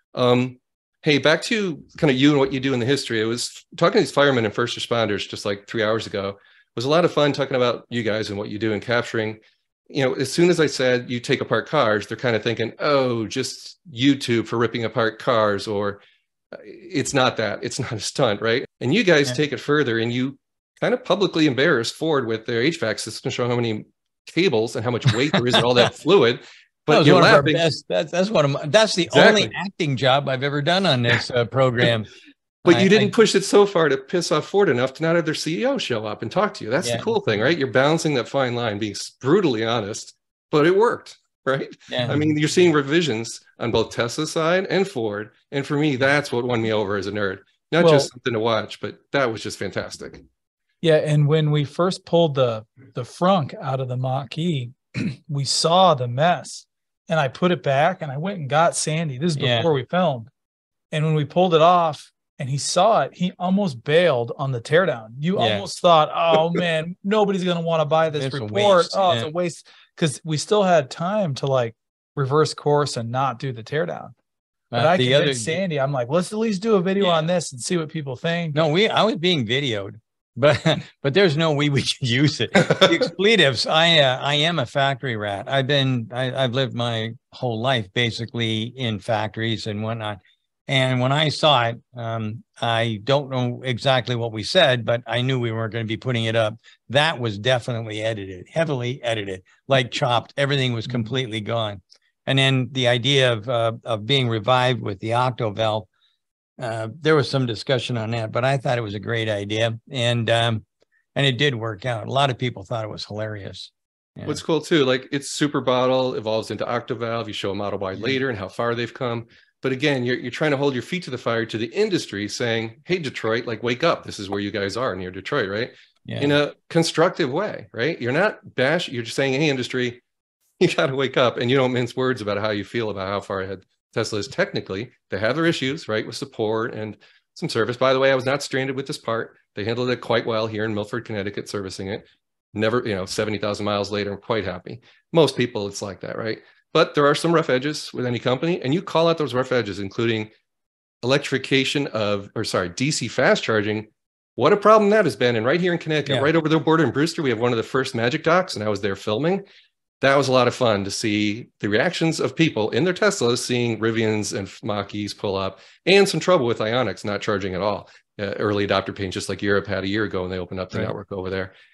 Um, hey, back to kind of you and what you do in the history. I was talking to these firemen and first responders just like three hours ago. It was a lot of fun talking about you guys and what you do in capturing. You know, as soon as I said you take apart cars, they're kind of thinking, oh, just YouTube for ripping apart cars or it's not that. It's not a stunt, right? And you guys Yeah. take it further and you kind of publicly embarrass Ford with their HVAC system, showing how many cables and how much weight there is in all that fluid. that But was you're one of our laughing. best. That's that's one of my, that's the Exactly. only acting job I've ever done on this uh, program. But I- you didn't push it so far to piss off Ford enough to not have their CEO show up and talk to you. That's Yeah. the cool thing, right? You're balancing that fine line, being brutally honest, but it worked, right? yeah. I mean, you're seeing revisions on both Tesla's side and Ford. And for me, that's what won me over as a nerd. Not Well- just something to watch, but that was just fantastic. Yeah, and when we first pulled the the frunk out of the Mach E, we saw the mess, and I put it back, and I went and got Sandy. This is Yeah. before we filmed, and when we pulled it off, and he saw it, he almost bailed on the teardown. You Yeah. almost thought, "Oh man, nobody's gonna want to buy this It's report. Oh, it's yeah. a waste," because we still had time to like reverse course and not do the teardown. But Uh, I the other Sandy, I'm like, let's at least do a video Yeah. on this and see what people think. no, we I was being videoed, but but there's no way we could use it. the expletives i uh, i am a factory rat i've been I, i've lived my whole life basically in factories and whatnot and when i saw it um, i don't know exactly what we said but i knew we weren't going to be putting it up that was definitely edited heavily edited like chopped everything was completely gone and then the idea of uh, of being revived with the octo valve uh, there was some discussion on that but i thought it was a great idea and um, and it did work out. A lot of people thought it was hilarious. Yeah. What's cool too, like it's super bottle evolves into octovalve. You show a model Y Yeah. later and how far they've come. But again, you're, you're trying to hold your feet to the fire to the industry saying, Hey, Detroit, like wake up. This is where you guys are near Detroit, right? yeah. In a constructive way, right? You're not bash, you're just saying, Hey, industry, you got to wake up and you don't mince words about how you feel about how far ahead Tesla is technically. They have their issues, right? With support and some service. By the way, I was not stranded with this part. They handled it quite well here in Milford, Connecticut, servicing it. Never, you know, 70,000 miles later, I'm quite happy. Most people, it's like that, right? But there are some rough edges with any company, and you call out those rough edges, including electrification of, or sorry, DC fast charging. What a problem that has been. And right here in Connecticut, Yeah. right over the border in Brewster, we have one of the first magic docks, and I was there filming. That was a lot of fun to see the reactions of people in their Teslas seeing Rivians and Mach-E's pull up, and some trouble with Ioniqs not charging at all. Uh, early adopter pain, just like Europe had a year ago when they opened up the Right. network over there.